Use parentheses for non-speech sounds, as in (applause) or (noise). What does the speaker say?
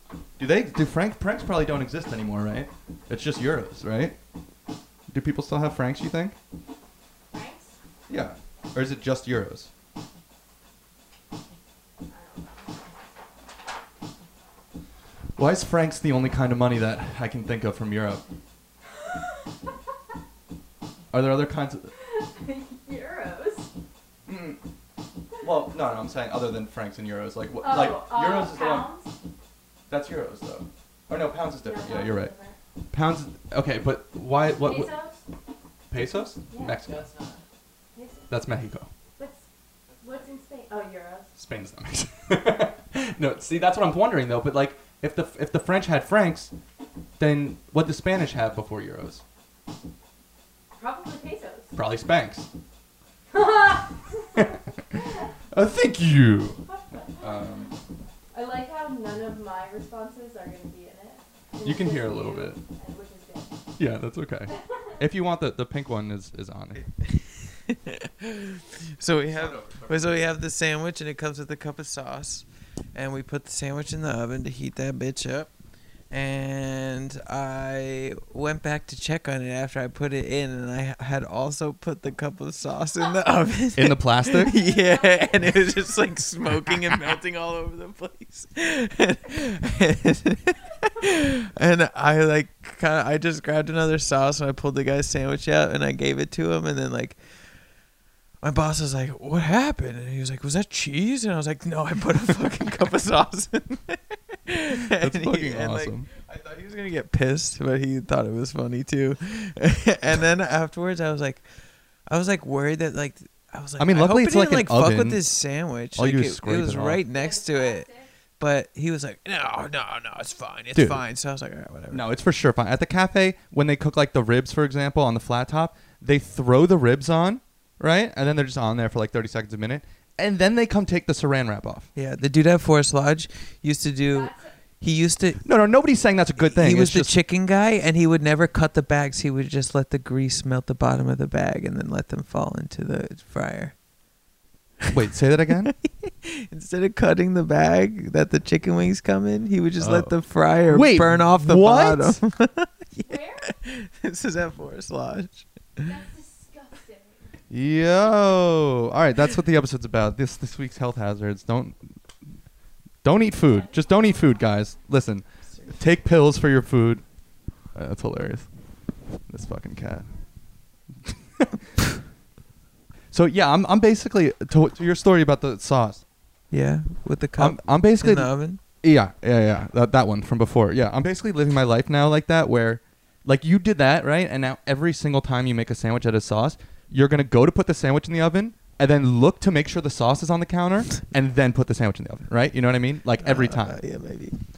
Do they do franc francs probably don't exist anymore, right? It's just euros, right? Do people still have francs, you think? Thanks. Yeah. Or is it just euros? Why is francs the only kind of money that I can think of from Europe? Are there other kinds of (laughs) Euros. Mm. Well, no, no, I'm saying other than francs and euros, like what, Oh, like uh, euros is the one pounds? that's euros though. Or no, pounds is different. No, Yeah, you're right. pounds is different. Pounds. Okay, but why? What? what Pesos? pesos? Yeah. Mexico. That's not. Pesos. That's Mexico. What's, what's in Spain? Oh, euros. Spain's not Mexico. (laughs) no, see, that's what I'm wondering though. But like, if the if the French had francs, then what the Spanish have before euros? Probably pesos. (laughs) Probably (laughs) spanks. I Uh, thank you. Um, like how none of my responses are going to be in it. It's You can just hear a little you, bit. and- Which is good. (laughs) yeah, that's okay. If you want the the pink one is is on it. (laughs) so we have so we have the sandwich and it comes with a cup of sauce and we put the sandwich in the oven to heat that bitch up and i went back to check on it after i put it in and i had also put the cup of sauce in the oven In the plastic? (laughs) yeah and it was just like smoking and melting all over the place (laughs) and i like kind of i just grabbed another sauce and i pulled the guy's sandwich out and i gave it to him and then like my boss was like, "What happened?" And he was like, "Was that cheese?" And I was like, "No, I put a fucking cup of sauce in there." That's And he- fucking and, like, awesome. I thought he was gonna get pissed, but he thought it was funny too. (laughs) and then afterwards, I was like, I was like worried that like I was like, I mean, hope luckily it it's like didn't, an like fuck oven. with this sandwich. All you Like, do is it- scrape it was it off. right next to it, but he was like, "No, no, no, it's fine, it's Dude. fine." So I was like, "All right, whatever." No, it's for sure fine. At the cafe, when they cook like the ribs, for example, on the flat top, they throw the ribs on, right? And then they're just on there for like 30 seconds a minute. And then they come take the saran wrap off. Yeah, the dude at Forest Lodge used to do. That's- He used to No, no, nobody's saying that's a good thing. He was It's the just- chicken guy, and he would never cut the bags. He would just let the grease melt the bottom of the bag, and then let them fall into the fryer. Wait, say that (laughs) again? Instead of cutting the bag that the chicken wings come in, he would just let Oh. the fryer Wait, burn off the what? bottom. (laughs) Where? this is at Forest Lodge. That's disgusting. Yo. All right, that's what the episode's about. This this week's health hazards. Don't don't eat food. Just don't eat food, guys. Listen. Take pills for your food. Uh, that's hilarious. This fucking cat. (laughs) so yeah, I'm I'm basically to, to your story about the sauce. Yeah, with the I'm cup I'm in basically the oven. yeah yeah yeah that that one from before. Yeah, I'm basically living my life now like that where like you did that right, and now every single time you make a sandwich out of sauce, you're gonna go to put the sandwich in the oven. And then look to make sure the sauce is on the (laughs) counter, and then put the sandwich in the oven, right? You know what I mean? Like every Uh, time yeah, maybe.